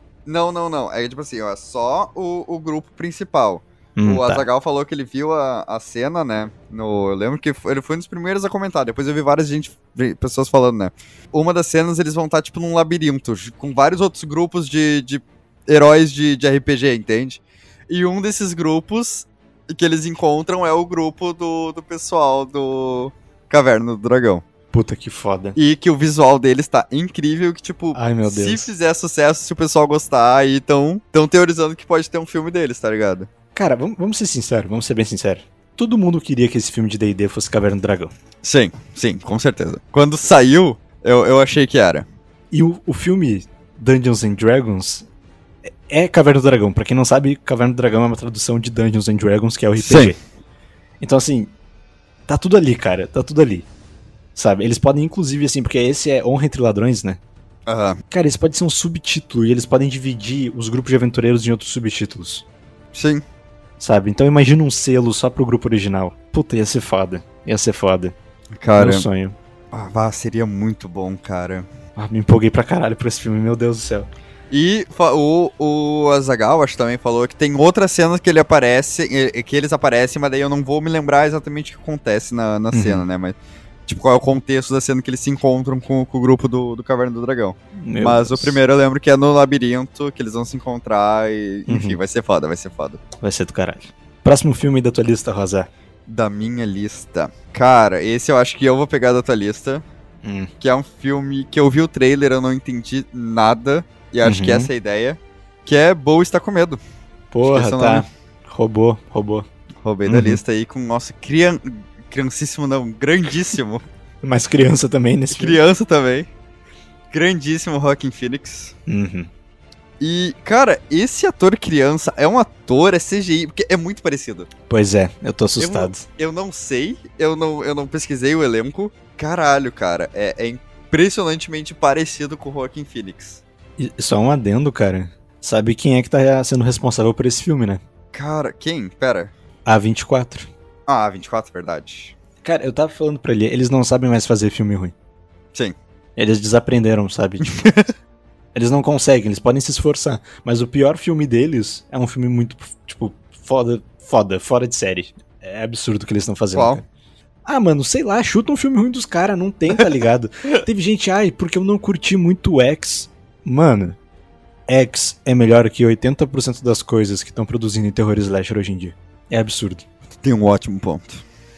Não, não, não. É tipo assim, ó, é só o, o grupo principal. Hum, o tá. Azagal falou que ele viu a, a cena, né? No, eu lembro que foi- ele foi um dos primeiros a comentar. Depois eu vi várias gente, vi- pessoas falando, né? Uma das cenas eles vão estar, tipo, num labirinto, ju- com vários outros grupos de, de heróis de, de RPG, entende? E um desses grupos que eles encontram é o grupo do, do pessoal do Caverna do Dragão. Puta que foda. E que o visual deles tá incrível, que, tipo, Ai, meu se Deus. fizer sucesso, se o pessoal gostar, aí estão teorizando que pode ter um filme deles, tá ligado? Cara, vamos, vamos ser sinceros, vamos ser bem sinceros. Todo mundo queria que esse filme de D&D fosse Caverna do Dragão. Sim, sim, com certeza. Quando saiu, eu, eu achei que era. E o, o filme Dungeons and Dragons é, é Caverna do Dragão. Pra quem não sabe, Caverna do Dragão é uma tradução de Dungeons and Dragons, que é o RPG. Sim. Então, assim, tá tudo ali, cara. Tá tudo ali. Sabe? Eles podem, inclusive, assim, porque esse é Honra entre Ladrões, né? Aham, Cara, esse pode ser um subtítulo e eles podem dividir os grupos de aventureiros em outros subtítulos. sim. Sabe? Então imagina um selo só pro grupo original. Puta, ia ser foda. Ia ser foda. Cara, Meu sonho. ah, vá, seria muito bom, cara. Ah, me empolguei pra caralho por esse filme, meu Deus do céu. E fa- o, o Azagal, acho que também falou que tem outras cenas que ele aparece, e- e que eles aparecem, mas daí eu não vou me lembrar exatamente o que acontece na, na Uhum. cena, né? Mas, tipo, qual é o contexto da cena que eles se encontram com, com o grupo do, do Caverna do Dragão. Meu mas Deus. o primeiro eu lembro que é no labirinto, que eles vão se encontrar e, enfim, Uhum. vai ser foda, vai ser foda. Vai ser do caralho. Próximo filme da tua lista, Rosa. da minha lista. Cara, esse eu acho que eu vou pegar da tua lista, que é um filme que eu vi o trailer, eu não entendi nada, e acho Uhum. que essa é a ideia, que é Bo está com medo. Porra, Esqueci o tá. nome. Roubou, roubou. Roubei Uhum. da lista aí com o nosso crian... criancíssimo, não, grandíssimo, Mas criança também nesse filme. criança também, grandíssimo Rockin' Phoenix. Uhum. E, cara, esse ator criança é um ator, é CGI, porque é muito parecido. Pois é, eu tô assustado. Eu não sei, eu não, eu não pesquisei o elenco. Caralho, cara, é, é impressionantemente parecido com o Joaquim Phoenix. E só um adendo, cara. Sabe quem é que tá sendo responsável por esse filme, né? Cara, quem? Pera. A24. Ah, 24, verdade. Cara, eu tava falando pra ele, eles não sabem mais fazer filme ruim. Sim. Eles desaprenderam, sabe? Tipo, eles não conseguem, eles podem se esforçar. Mas o pior filme deles é um filme muito, tipo, foda, foda, fora de série. É absurdo o que eles estão fazendo. Qual? cara. Ah, mano, sei lá, chuta um filme ruim dos caras, não tem, tá ligado? Teve gente, ai, porque eu não curti muito o X. Mano, X é melhor que 80% das coisas que estão produzindo em terror slasher hoje em dia. É absurdo. Tem um ótimo ponto.